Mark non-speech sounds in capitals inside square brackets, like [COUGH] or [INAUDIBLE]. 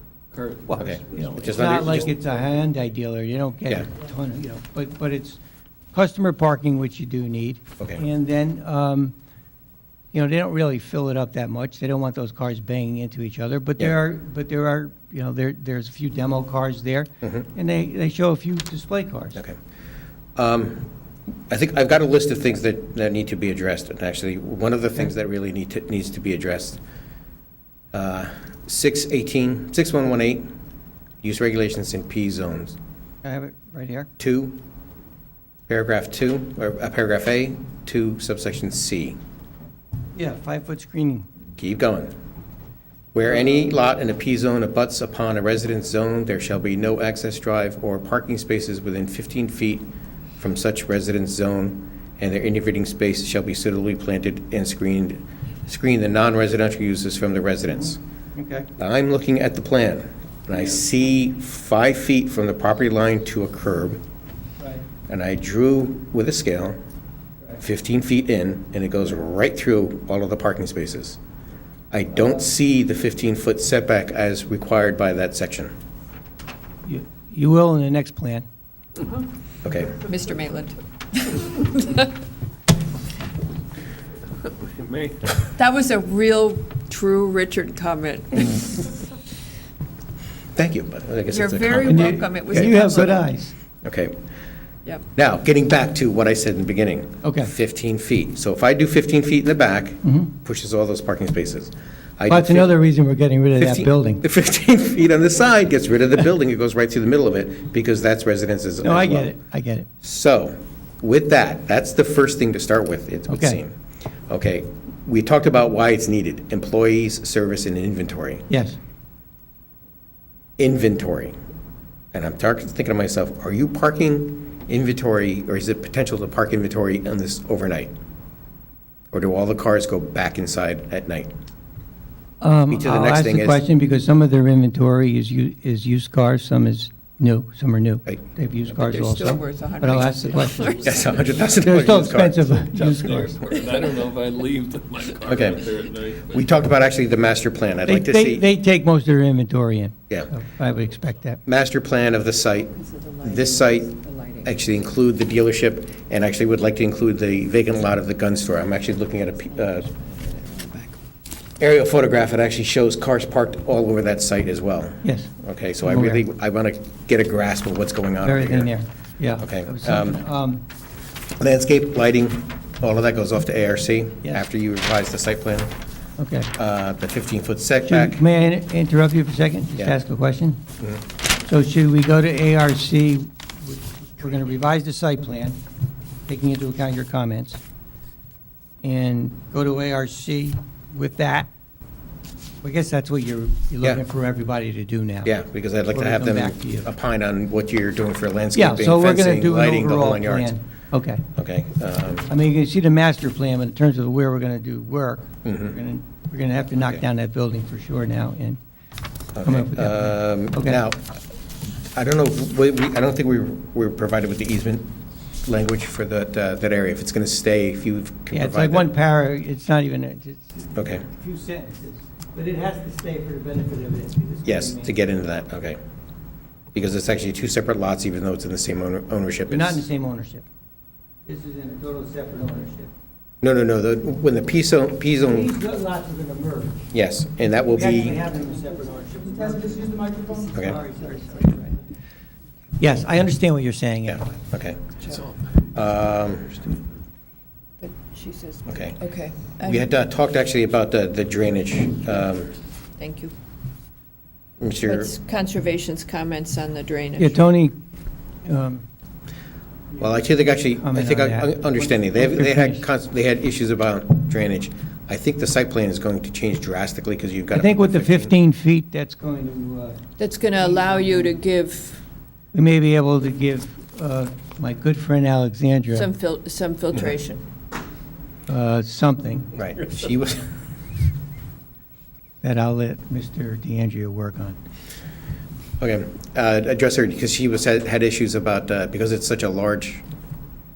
Well, Okay. you know, Just It's under- not like just- it's a Hyundai dealer, you don't get a Yeah. ton, of you know, but, but it's customer parking, which you do need. Okay. And then, um, you know, they don't really fill it up that much, they don't want those cars banging into each other, but there Yeah. are, but there are, you know, there, there's a few demo cars there, and they, they show a few display cars. Mm-hmm. Okay. Um, I think I've got a list of things that, that need to be addressed, and actually, one of the things that really need to, needs to be addressed. uh, 618, 6118, use regulations in P zones. I have it right here. Two, paragraph two, or uh, paragraph A, two subsection C. Yeah, five-foot screening. Keep going. Where any lot in a P-zone abuts upon a residence zone, there shall be no access drive or parking spaces within 15 feet from such residence zone, and their intervening space shall be suitably planted and screened, screen the non-residential uses from the residence. Okay. I'm looking at the plan, and I see five feet from the property line to a curb, Right. and I drew with a scale 15 feet in, and it goes right through all of the parking spaces. I don't see the 15-foot setback as required by that section. You, you will in the next plan. Okay, Mr. Maitland. That was a real, true Richard comment. thank you, but I guess You're it's a very comment. welcome. It was. a You have good compliment. eyes. Okay, Yep. now, getting back to what I said in the beginning. Okay. Mm-hmm. 15 feet. So if I do 15 feet in the back, pushes all those parking spaces. I do That's 15 another reason we're getting rid of that 15 building. The 15 [LAUGHS] feet on the side gets rid of the building, it goes right through the middle of it, because that's residences as No, well. I get it, I get it. So, with that, that's the first thing to start with, it would Okay. seem. Okay, we talked about why it's needed, employees, service, and inventory. Yes. Inventory. And I'm tar- thinking to myself, are you parking inventory, or is it potential to park inventory on this overnight? Or do all the cars go back inside at night? Um, Me too, the I'll next ask thing the is- question because some of their inventory is u- is used cars, some is new, some are new. Right. They've used cars They're also. still worth a But I'll ask the question. That's a hundred thousand They're dollars. still expensive used cars. I don't know if I leave my car out Okay. there at night. but- We talked about actually the master plan. I'd They, like to they, see they take most of their inventory in. Yeah. So I would expect that. master plan of the site. This site actually include the dealership and actually would like to include the vacant lot of the gun store. I'm actually looking at a p- uh, aerial photograph that actually shows cars parked all over that site as well. Yes. Okay, so I I'm aware. really, I want to get a grasp of what's going on over Everything here. there, yeah. Okay, It was something, um, Landscape, lighting, all of that goes off to ARC Yes. after you revise the site plan, Um, Okay. uh, the 15-foot Should- setback. May I in- interrupt you for a second? Just Yeah. ask a question? So should we go to ARC, We- we're going to revise the site plan, taking into account your comments, and go to ARC with that? I guess that's what you're, you're Yeah. looking for everybody to do now. Yeah, because I'd like We're to gonna have come them back to you. opine on what you're doing for Yeah, landscaping, so we're going to fencing, do an lighting, the whole overall nine yards. plan. Okay. Okay, um, I mean, you can see the master plan, but in terms of where we're going to do work, we're going Mhm. to, we're going to have to knock Okay. down that building for sure now, and come up with okay. that. Um, Okay. Now, I don't know, we- we- I don't think we were provided with the easement language for that, uh, that area, if it's going to stay, if you can provide Yeah, it's like that. one para, it's not even, a- it's Okay, a few sentences, but it has to stay for the benefit of it. yes, to get into that, okay. Because it's actually two separate lots, even though it's in the same owner- ownership. We're not in the It's- same ownership. This is in a total separate ownership. No, no, no, the- when the P zone, P These zone, good lots are going to merge. yes, and that will We actually be, have them in separate ownership. Okay. Sorry, sorry, sorry. Yes, I understand what you're saying. yeah, Ed. okay. Um, But she says, Okay. okay. We had uh, talked actually about the the drainage. um, Thank you. That's Mr., Conservation's comments on the drainage. Yeah, Tony, um, well, I think actually, I Comment think on I that. understanding, they they had, Finish. cons- they had issues about drainage. I think the site plan is going to change drastically because you've got. I think with the 15 feet, that's going to, uh, That's going to allow you to give we may be able to give uh, my good friend Alexandra some fil, some filtration. uh, something. Right, she was, [LAUGHS] that I'll let Mr. DeAngelo work on. okay, uh, address her because she was, had had issues about, uh, because it's such a large